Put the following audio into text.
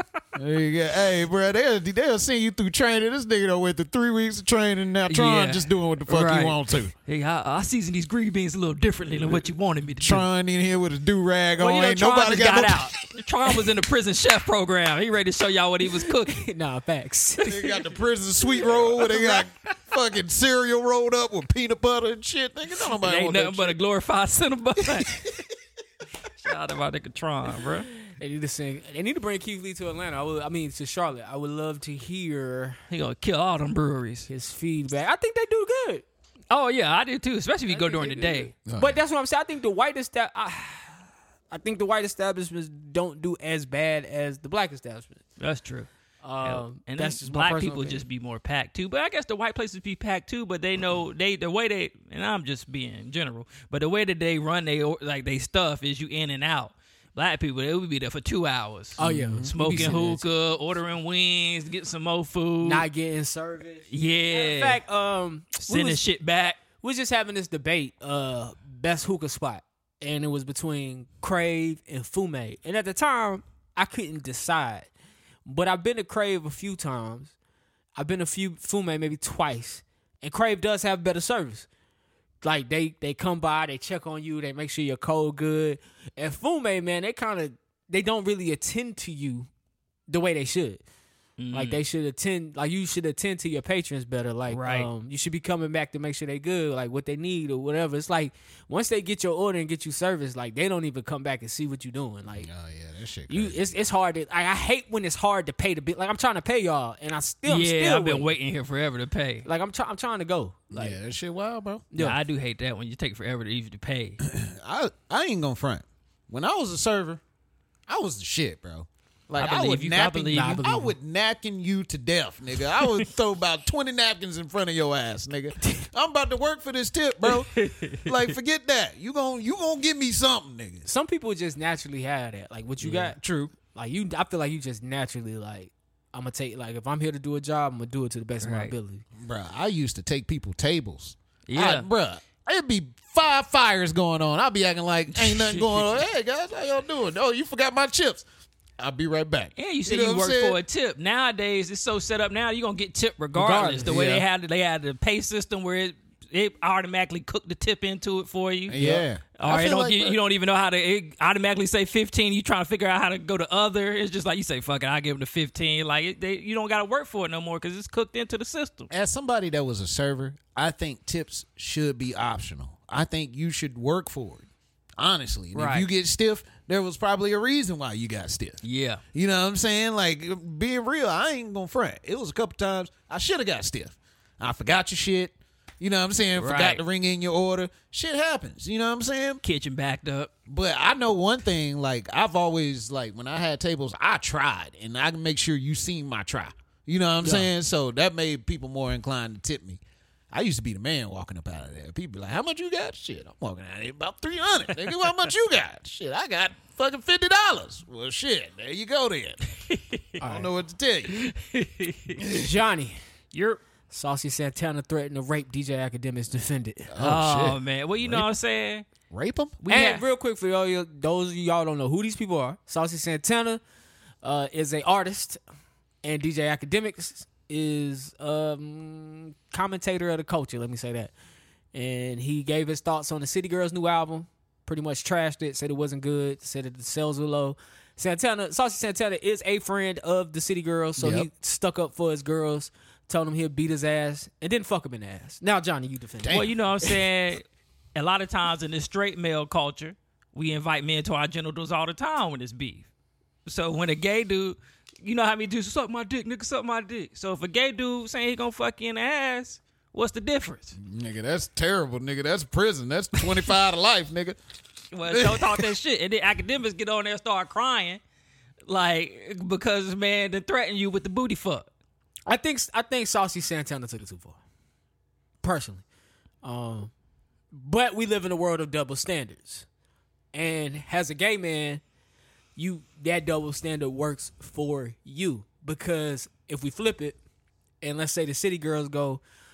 There you go. Hey, bro, they'll, they'll send you through training. This nigga done went through three weeks of training. Now Tron Yeah. just doing what the fuck Right. he want to. Hey, I, I season these green beans a little differently than what you wanted me to try. Tron in here with his do rag Well, on. you know, Ain't Tron nobody just got, no- out. Tron was in the prison chef program. He ready to show y'all what he was cooking. nah, facts. They got the prison sweet roll where they got fucking cereal rolled up with peanut butter and shit. Nigga, don't It nobody ain't want nothing that but a glorified cinnamon. Shout out to my nigga Tron, bro. they need to sing. They need to bring Keith Lee to Atlanta. I, would, I mean, to Charlotte. I would love to hear He gonna kill all them breweries. his feedback. I think they do good. Oh yeah, I do too. Especially if you go during the day. But that's what I'm saying. I think the white esta- I, I think the white establishments don't do as bad as the black establishments. That's true. Um, Oh, and that's then just my black personal people opinion. just be more packed too. But I guess the white places be packed too. But they know they the way they and I'm just being general. But the way that they run they or- like they stuff is you in and out. Black people they would be there for two hours. Mm-hmm. Oh, yeah. Mhm. We smoking seen that. hookah, ordering wings, getting some more food. not getting service. yeah, In fact, um, we sending was, shit back. we was just having this debate, uh, best hookah spot, and it was between Crave and Fume. And at the time, I couldn't decide. But I've been to Crave a few times. I've been to few Fume maybe twice, and Crave does have better service. Like they they come by, they check on you, they make sure your code good. And Fume, man, they kind of they don't really attend to you the way they should. Like they should attend, like you should attend to your patrons better. Like Right. um, you should be coming back to make sure they good, like what they need or whatever. It's like once they get your order and get you service, like they don't even come back and see what you're doing. Like Oh yeah, that shit. you, it's it's hard. To, I, I hate when it's hard to pay the bill. Like I'm trying to pay y'all, and I still I'm yeah, still I've been waiting. waiting here forever to pay. Like I'm trying, I'm trying to go. Like yeah, that shit wild, bro. Yeah, I do hate that when you take forever to even to pay. I I ain't gonna front. When I was a server, I was the shit, bro. Like I I, believe would you. I napkin, believe I, you. would napkin you to death, nigga. I would throw about twenty napkins in front of your ass, nigga. I'm about to work for this tip, bro. like forget that. You gon' you gonna give me something, nigga. some people just naturally have that. Like what you got, True. like you. I feel like you just naturally like. I'm gonna take like if I'm here to do a job, I'm gonna do it to the best of my Right. ability. Bruh, I used to take people tables. Yeah. I, bruh, it'd be five fires going on. I'd be acting like ain't nothing going on. Hey guys, how y'all doing? Oh, you forgot my chips. I'll be right back. Yeah, you said know you, what I'm work saying? for a tip. Nowadays, it's so set up now you're gonna get tipped regardless. the way yeah. they had they had the pay system where it it automatically cooked the tip into it for you. Yeah. Or I it feel don't like- you, you don't even know how to it automatically say fifteen. You trying to figure out how to go to other. It's just like you say, "Fuck it, I give them the 15. Like it, they, you don't got to work for it no more because it's cooked into the system. as somebody that was a server, I think tips should be optional. I think you should work for it. Honestly, And Right. if you get stiff, there was probably a reason why you got stiff. Yeah, You know what I'm saying? Like being real, I ain't gonna front. It was a couple times I should have got stiff. I forgot your shit. You know what I'm saying? Right. Forgot to ring in your order. Shit happens. You know what I'm saying? kitchen backed up. But I know one thing. Like I've always like when I had tables, I tried, and I can make sure you seen my try. You know what I'm saying? So that made people more inclined to tip me. I used to be the man walking up out of there. People be like, "How much you got?" Shit, I'm walking out of here about three hundred. Nigga, how much you got? Shit, I got fucking fifty dollars. Well, shit, there you go then. I don't know what to tell you. Johnny, You're Saucy Santana threatened to rape DJ Academics defended. oh, man. Well, you know what I'm saying. Rape them? We and had- real quick for y'all, y'all- those of y'all don't know who these people are. Saucy Santana uh, is a artist, and DJ Academics is um commentator of the culture. Let me say that, and he gave his thoughts on the City Girls' new album. Pretty much trashed it. Said it wasn't good. Said that the sales were low. Santana, Saucy Santana is a friend of the City Girls, so he Yep. stuck up for his girls. Told him he'll beat his ass and didn't fuck him in the ass. Now, Johnny, you defend. him. Well, you know what I'm saying? a lot of times in this straight male culture, we invite men to our genitals all the time when it's beef. So when a gay dude, you know how many dudes suck my dick, nigga, suck my dick. So if a gay dude saying he gonna fuck you in the ass, what's the difference? Nigga, that's terrible, nigga. That's prison. That's 25 to life, nigga. Well, don't talk that shit. And then academics get on there and start crying, like because man, they threaten you with the booty fuck. I think I think Saucy Santana took it too far, personally. Um, but we live in a world of double standards, and as a gay man, you that double standard works for you because if we flip it, and let's say the city girls go,